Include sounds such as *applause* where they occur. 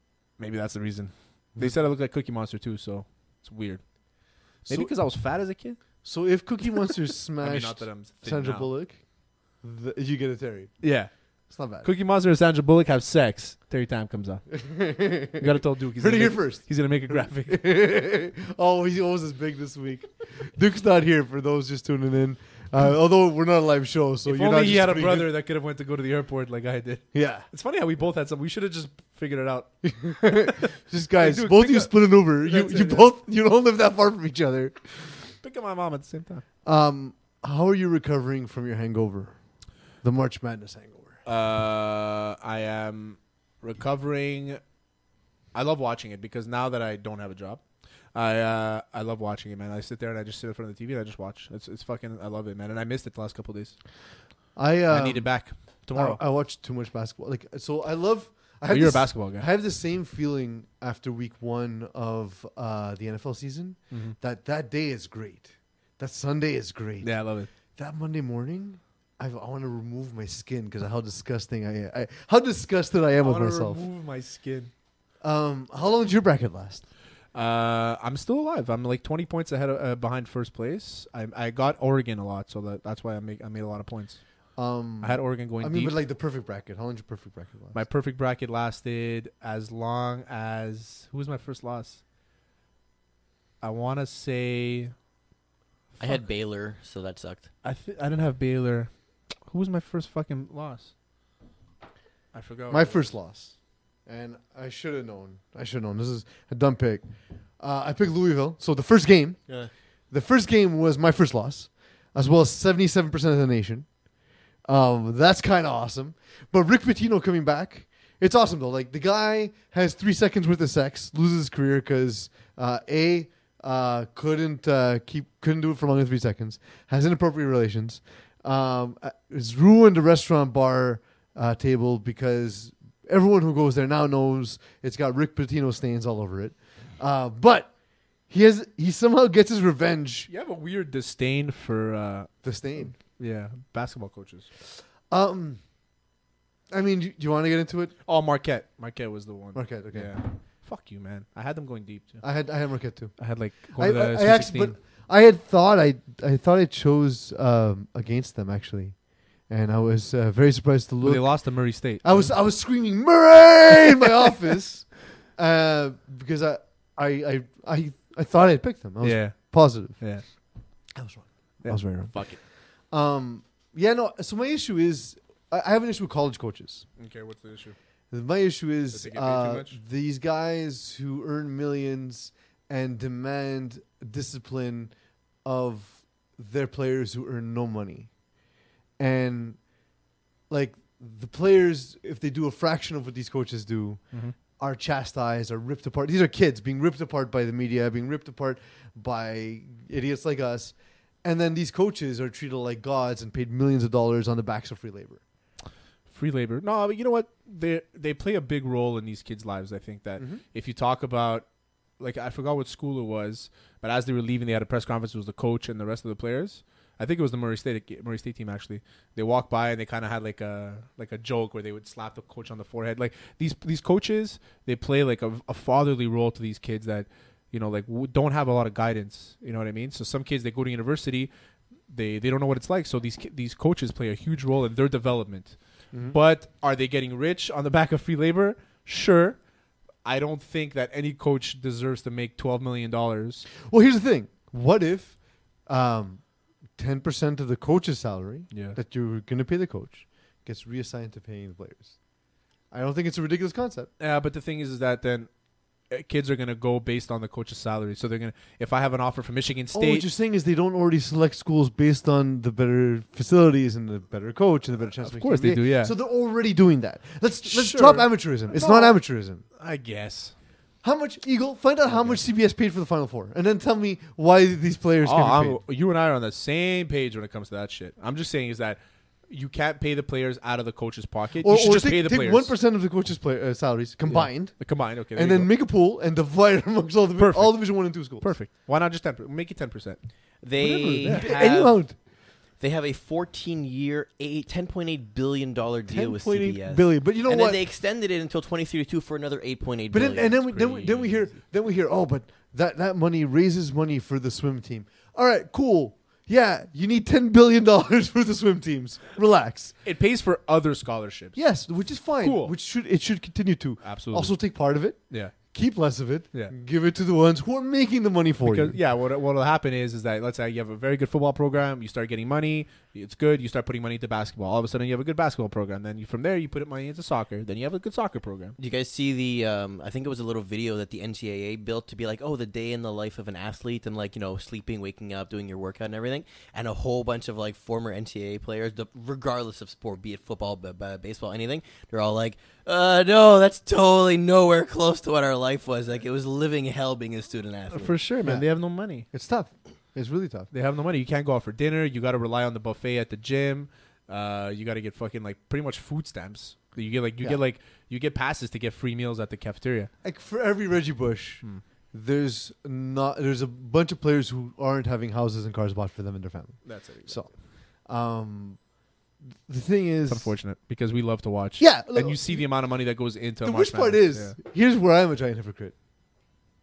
Maybe that's the reason. They said I look like Cookie Monster too, so it's weird. Maybe So- because I was fat as a kid. So *laughs* if Cookie Monster smashed I mean, not that I'm thin Sandra now. Bullock, th- you get a Terry. Yeah. It's not bad. Cookie Monster and Sandra Bullock have sex. Terry Time comes out. you gotta tell Duke. He's Heard it gonna here make- first. He's gonna make *laughs* a graphic. oh, he owes us big this week. Duke's not here for those just tuning in. Uh, although we're not a live show, so if you're only not he just had a putting- brother that could have went to go to the airport like I did. *laughs* Yeah, It's funny how we both had some. We should have just figured it out. just guys, Duke, both pick of you up- split an Uber. You That's you it, yeah. both you don't live that far from each other. Pick up my mom at the same time. Um, how are you recovering from your hangover, the March Madness hangover? Uh, I am recovering. I love watching it because now that I don't have a job, I uh, I love watching it, man. I sit there and I just sit in front of the TV and I just watch. It's it's fucking. I love it, man. And I missed it the last couple of days. I um, oh, I need it back I, tomorrow. I watch too much basketball. Like so, I love. I you're a this- basketball guy. I have the same feeling after week one of uh, the NFL season. Mm-hmm. That that day is great. That Sunday is great. yeah, I love it. That Monday morning, I've, I want to remove my skin because how disgusting I am. I, how disgusted I am with wanna myself. remove my skin. Um, how long did your bracket last? Uh, I'm still alive. I'm like 20 points ahead of, uh, behind first place. I, I got Oregon a lot, so that, that's why I make I made a lot of points. Um, I had Oregon going I mean, deep. but like the perfect bracket. How long did your perfect bracket last? my perfect bracket lasted as long as who was my first loss? I want to say I had Baylor, so that sucked. I th- I didn't have Baylor. Who was my first fucking loss? I forgot. My first loss, and I should have known. I should have known. This is a dumb pick. Uh, I picked Louisville. So the first game, Yeah. the first game was my first loss, as well as seventy-seven percent of the nation. Um, that's kind of awesome. But Rick Pitino coming back, it's awesome though. Like the guy has three seconds worth of sex, loses his career because uh, a uh, couldn't uh, keep couldn't do it for longer than three seconds, has inappropriate relations, um, uh, has ruined a restaurant bar uh, table because everyone who goes there now knows it's got Rick Pitino stains all over it. Uh, but he has he somehow gets his revenge. You have a weird disdain for uh, The stain. yeah basketball coaches. Um, I mean, do do you want to get into it? Oh, Marquette. Marquette was the one. Marquette, okay. Yeah. Fuck you, man. I had them going deep too. I had I had Marquette too. I had like I, going to the I, I Sweet actually, 16. but I had thought I I thought I chose um, against them actually, and I was uh, very surprised to Well, they look. lost to Murray State. I was I was screaming Murray in my *laughs* office, uh, because I I I I, I thought I picked them. I was yeah, positive. yeah. I was wrong. Yeah. I was very wrong. Fuck it. Um, yeah, no. So my issue is I, I have an issue with college coaches. Okay, what's the issue? My issue is they get paid too uh, much? these guys who earn millions and demand discipline of their players who earn no money. And like the players, if they do a fraction of what these coaches do, are chastised, are ripped apart. These are kids being ripped apart by the media, being ripped apart by idiots like us. And then these coaches are treated like gods and paid millions of dollars on the backs of free labor. Free labor. No, but you know what? They they play a big role in these kids' lives. I think that if you talk about, like, I forgot what school it was, but as they were leaving, they had a press conference. It was the coach and the rest of the players. I think it was the Murray State Murray State team actually. They walked by and they kind of had like a like a joke where they would slap the coach on the forehead. Like these these coaches, they play like a, a fatherly role to these kids that you know like w- don't have a lot of guidance. You know what I mean? So some kids they go to university, they they don't know what it's like. So these ki- these coaches play a huge role in their development. Mm-hmm. But are they getting rich on the back of free labor? Sure. I don't think that any coach deserves to make twelve million dollars. Well, here's the thing. What if um, 10% of the coach's salary Yeah. that you're going to pay the coach gets reassigned to paying the players? I don't think it's a ridiculous concept. Yeah, Uh, but the thing is, is that then uh, kids are gonna go based on the coach's salary. So they're gonna, if I have an offer from Michigan Oh, what State, you're saying is they don't already select schools based on the better facilities and the better coach and the better chance. Of making course they NBA. do, yeah. So they're already doing that. Let's let's Sure. drop amateurism. It's not amateurism. I guess. How much Eagle? Find out how much CBS paid for the Final Four, and then tell me why these players Oh, can't be I'm, paid. you and I are on the same page when it comes to that shit. I'm just saying is that you can't pay the players out of the coach's pocket. you should just take- pay the take players one percent of the coaches' play, uh, salaries combined. combined. Okay, there and you then go. make a pool and divide *laughs* it amongst all the Perfect. all Division One and Two schools. perfect. Why not just ten? per- Make it ten percent. They Whatever, yeah. Any have, amount. they have a 14 year, a 10.8 billion dollar deal with 10.8 CBS. billion, but you know and what? Then they extended it until 2032 for another 8.8 billion. But then, and then It's we, then we then we hear crazy. then we hear oh, but that that money raises money for the swim team. All right, cool. Yeah, you need ten billion *laughs* dollars for the swim teams. Relax. It pays for other scholarships. Yes, which is fine. Cool. Which should it should continue to. Absolutely. Also take part of it. Yeah. Keep less of it. Yeah. Give it to the ones who are making the money for Because you. yeah, what what will happen is is that let's say you have a very good football program, you start getting money, it's good, you start putting money into basketball. All of a sudden, you have a good basketball program. Then you, from there, you put money into soccer. Then you have a good soccer program. Do you guys see the? Um, I think it was a little video that the NCAA built to be like, oh, the day in the life of an athlete, and like you know, sleeping, waking up, doing your workout, and everything, and a whole bunch of like former NCAA players, the, regardless of sport, be it football, b- b- baseball, anything, they're all like, uh, no, that's totally nowhere close to what our life was. Like it was living hell being a student athlete. For sure, man. They have no money. It's tough. It's really tough. They have no money. You can't go out for dinner. You got to rely on the buffet at the gym. Uh, you got to get fucking like pretty much food stamps. You get like you Yeah. get like you get passes to get free meals at the cafeteria. Like for every Reggie Bush, Hmm. there's not there's a bunch of players who aren't having houses and cars bought for them and their family. That's it. So, um, th- the thing is, It's unfortunate because we love to watch. Yeah, look- and you see the amount of money that goes into. a the March worst part Madness. is Yeah. here's where I'm a giant hypocrite.